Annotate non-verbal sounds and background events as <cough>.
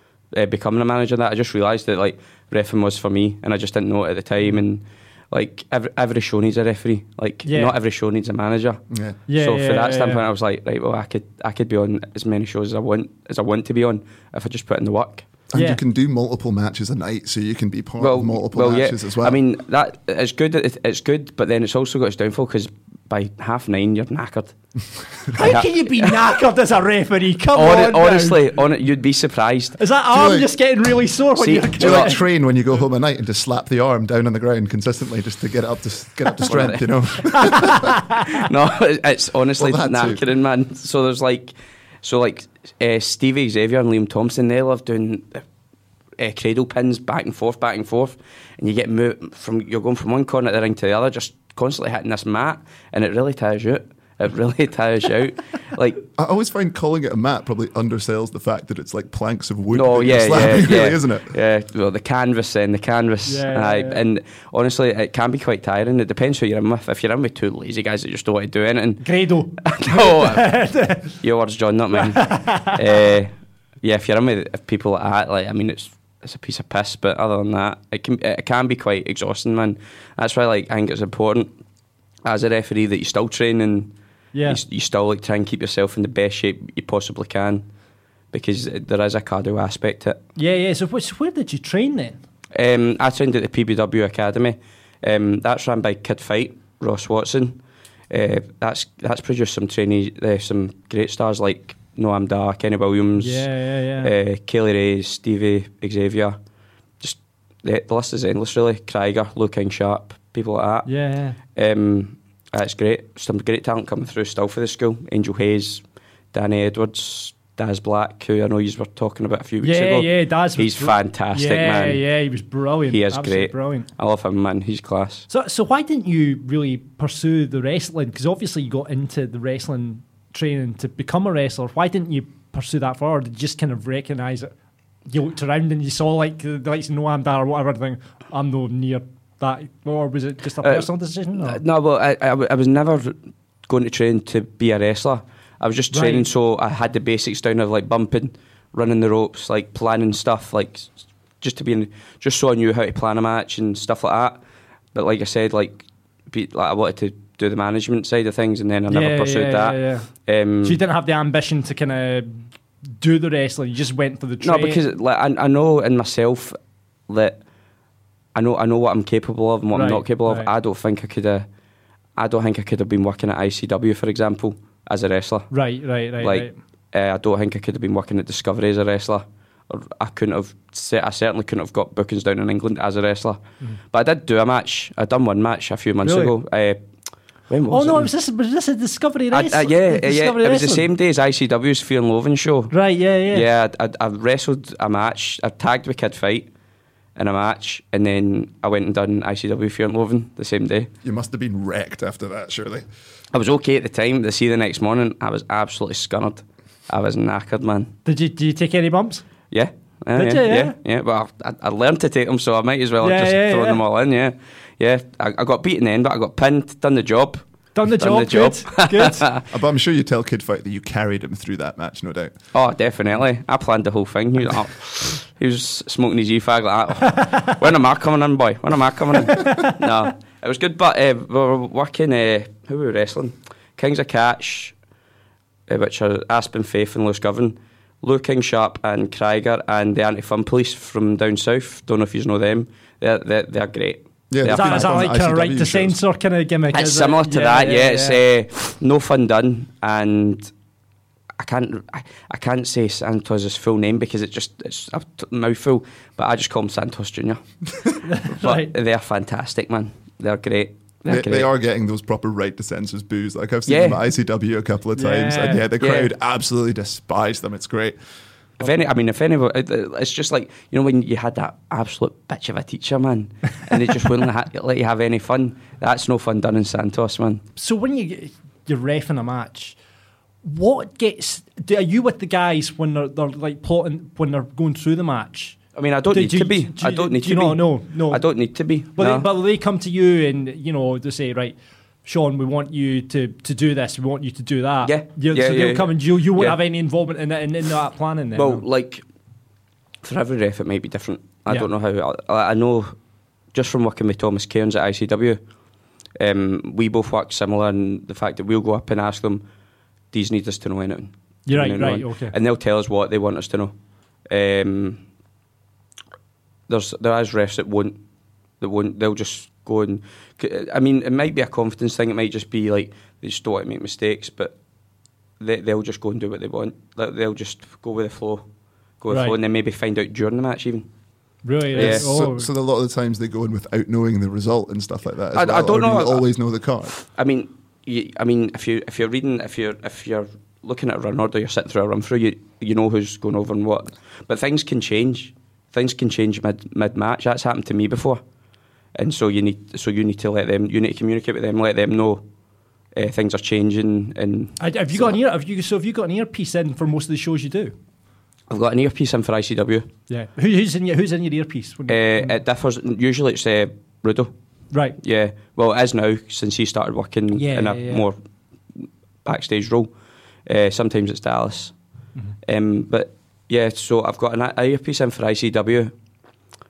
uh, becoming a manager. That I just realised that like refing was for me, and I just didn't know it at the time. And like every every show needs a referee. Like Yeah. not every show needs a manager. Yeah. Yeah, so yeah, for that yeah, standpoint, yeah. I was like, right, well, I could I could be on as many shows as I want as I want to be on if I just put in the work. And Yeah. you can do multiple matches a night, so you can be part well, of multiple well, matches yeah. as well. I mean, that it's good. It's good, but then it's also got its downfall because by half nine you're knackered. <laughs> How can you be knackered as a referee? Come Hon- on, now. honestly, on it, you'd be surprised. is that arm like- just getting really sore when you're? do you like train when you go home at night and just slap the arm down on the ground consistently just to get up to get up to <laughs> strength? You know. <laughs> no, it's honestly Well, that too. knackering, man. So there's like, so like uh, Stevie Xavier and Liam Thompson, they love doing uh, cradle pins back and forth, back and forth, and you get from you're going from one corner of the ring to the other, just constantly hitting this mat, and it really tires you out. It really tires you out. Like I always find calling it a mat probably undersells the fact that it's like planks of wood. Oh yeah, yeah, slapping, <laughs> yeah, really, isn't it? Yeah, well, the canvas and the canvas, Yeah, aye, yeah. and honestly, it can be quite tiring. It depends who you're in with. If you're in with two lazy guys that just don't want to do anything, Grado. <laughs> no, <laughs> your words, John, not mine. uh, yeah, if you're in with people like that, like I mean, it's it's a piece of piss. But other than that, it can it can be quite exhausting, man. That's why like I think it's important as a referee that you still train and Yeah. you, you still like try and keep yourself in the best shape you possibly can because there is a cardio aspect to it. Yeah, yeah. So, which, where did you train then? Um, I trained at the PBW Academy. Um, that's run by Kid Fight, Ross Watson. Uh, that's that's produced some trainees, uh, some great stars like Noam Dar, Kenny Williams, Yeah, yeah, yeah. Uh, Kay Lee Ray, Stevie Xavier. Just the, the list is endless, really. Krieger, Lou King Sharp, people like that. Yeah, yeah. Um, Ah, that's great. Some great talent coming through still for the school. Angel Hayes, Danny Edwards, Daz Black, who I know you were talking about a few weeks Yeah, ago. yeah, Daz was He's br- fantastic, yeah, man. Yeah, he was brilliant. He is Absolutely great. Brilliant. I love him, man. He's class. So, so why didn't you really pursue the wrestling? Because obviously you got into the wrestling training to become a wrestler. Why didn't you pursue that forward? Did you just kind of recognise it? You looked around and you saw like the likes of Noam Dar or whatever. and Think I'm no near that, or was it just a Uh, personal decision? or- Uh, no, well, I, I, I was never going to train to be a wrestler. I was just training Right. so I had the basics down of like bumping, running the ropes, like planning stuff, like just to be in, just so I knew how to plan a match and stuff like that. But like I said, like, be, like I wanted to do the management side of things, and then I never Yeah, pursued yeah, that. yeah, yeah. Um, so you didn't have the ambition to kind of do the wrestling. You just went for the No, because like I, I know in myself that I know I know what I'm capable of and what Right, I'm not capable right. of. I don't think I could have. I don't think I could have been working at ICW, for example, as a wrestler. right, right, right, like, right. Uh, I don't think I could have been working at Discovery as a wrestler. Or I couldn't have. I certainly couldn't have got bookings down in England as a wrestler. But I did do a match. I done one match a few months. Really? ago. Uh, when Oh was no, it? was this was this a Discovery I-? I- yeah, uh, yeah. Discovery It was the same day as ICW's Fear and Loathing show. Right, yeah, yeah. Yeah, I, I, I wrestled a match. I tagged with Kid Fight in a match, and then I went and done ICW Fear and Loathing the same day. You must have been wrecked after that, surely. I was okay at the time. To see the next morning, I was absolutely scunnered. I was knackered, man. Did you did you take any bumps? Yeah. Uh, Did yeah, you, yeah? yeah, yeah. Well, I, I learned to take them, so I might as well Yeah, have just yeah, thrown yeah. them all in. Yeah, yeah. I, I got beaten then, but I got pinned. Done the job. Done the Done job. the Good. job. <laughs> Good. Uh, But I'm sure you tell Kid Fight that you carried him through that match, no doubt. Oh, definitely. I planned the whole thing. He was, oh, <laughs> he was smoking his e-fag like that. Oh, when am I coming in, boy? When am I coming in? <laughs> no, it was good. But uh, we were working. Uh, who were we wrestling? Kings of Catch, uh, which are Aspen Faith and Lewis Girvan. Lou King Sharp and Krieger and the Anti Fun Police from down south. Don't know if you know them. They're they're, they're great. Yeah, They're Is that, is that like kind of right to censor kind of gimmick? it's is it? similar to that, yeah. It's Uh, no fun done, and I can't I, I can't say Santos' full name because it just it's a t- mouthful. But I just call him Santos Junior. <laughs> Right. they're fantastic, man. They're great. They're They, are getting those proper right to censors boos. Like I've seen Yeah. them at ICW a couple of times, and Yeah. yeah, the Yeah. crowd absolutely despise them. It's great. If any, I mean, if any, it- it's just like you know when you had that absolute bitch of a teacher, man, and they just wouldn't <laughs> ha- let you have any fun. That's no fun done in Santos, man. So when you you're refing a match, what gets? Do, are you with the guys when they're, they're like plotting when they're going through the match? I mean, I don't Do- need do to be. I don't need do to you be. not? No, no. I don't need to be. But, no. they, but they come to you and you know they say right. Sean, we want you to, to do this. We want you to do that. Yeah. You- Yeah, so yeah, they'll come and you you won't Yeah. have any involvement in, in, in that planning. Then, Well, no? like for every ref, it might be different. I don't know how. I, I know just from working with Thomas Cairns at ICW, um, we both work similar in the fact that we'll go up and ask them, "These need us to know anything." You're right, right, anything?" okay. And they'll tell us what they want us to know. Um, there's there is refs that won't that won't they'll just go and I mean it might be a confidence thing it might just be like they just don't want to make mistakes but they, they'll just go and do what they want Like, they'll just go with the flow go with Right. the flow and then maybe find out during the match even really, yeah. Yes. Oh, So, so a lot of the times they go in without knowing the result and stuff like that. As I- I don't or do know. you always know the card. I mean you, I mean if you if you're reading if you're if you're looking at a run order you're sitting through a run through you you know who's going over and what but things can change things can change mid mid match that's happened to me before and so you need so you need to let them you need to communicate with them let them know uh, things are changing and I- have you got an ear? Have you so have you got an earpiece in for most of the shows you do? I've got an earpiece in for ICW Yeah. Who, who's in your Who's in your earpiece? When- uh, it differs usually it's uh, Rudo right. yeah well it is now since he started working Yeah, in a yeah, yeah. more backstage role uh, sometimes it's Dallas Mm-hmm. um, but yeah so I've got an earpiece in for ICW